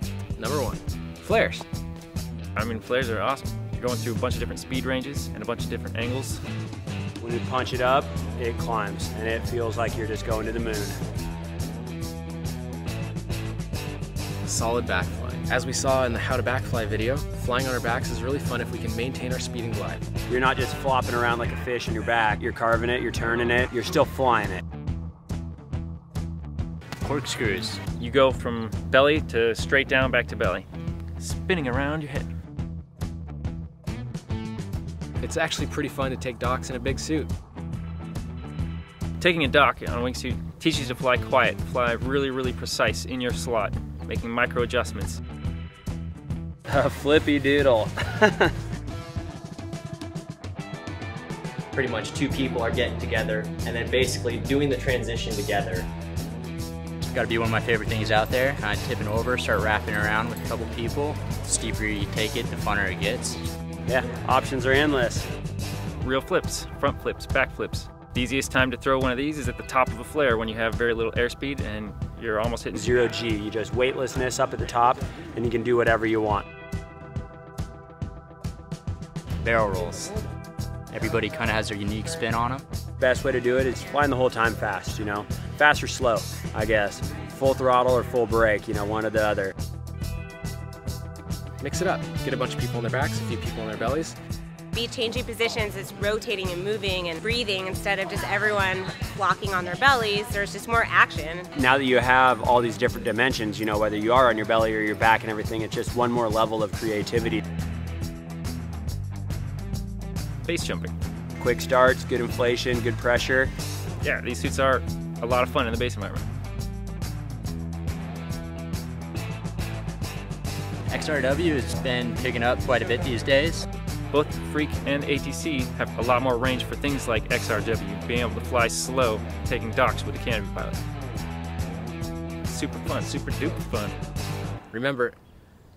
Number one, flares. I mean, flares are awesome. You're going through a bunch of different speed ranges and a bunch of different angles. When you punch it up, it climbs and it feels like you're just going to the moon. Solid backfly. As we saw in the how to backfly video, flying on our backs is really fun if we can maintain our speed and glide. You're not just flopping around like a fish on your back. You're carving it, you're turning it, you're still flying it. Corkscrews. You go from belly to straight down back to belly, spinning around your head. It's actually pretty fun to take docks in a big suit. Taking a dock on a wingsuit teaches you to fly quiet, fly really, really precise in your slot, making micro adjustments. A flippy doodle. pretty much two people are getting together and then basically doing the transition together. It's got to be one of my favorite things out there. Kind of tipping over, start wrapping around with a couple people. The steeper you take it, the funner it gets. Yeah, options are endless. Real flips, front flips, back flips. The easiest time to throw one of these is at the top of a flare when you have very little airspeed and you're almost hitting Zero G, you just weightlessness up at the top and you can do whatever you want. Barrel rolls. Everybody kind of has their unique spin on them. Best way to do it is flying the whole time fast, you know? Fast or slow, I guess. Full throttle or full brake, you know, one or the other. Mix it up. Get a bunch of people on their backs, a few people on their bellies. Be changing positions, it's rotating and moving and breathing instead of just everyone flocking on their bellies. There's just more action. Now that you have all these different dimensions, you know, whether you are on your belly or your back and everything, it's just one more level of creativity. Base jumping. Quick starts, good inflation, good pressure. Yeah, these suits are a lot of fun in the base environment. XRW has been picking up quite a bit these days. Both Freak and ATC have a lot more range for things like XRW, being able to fly slow, taking docks with a canopy pilot. Super fun, super duper fun. Remember,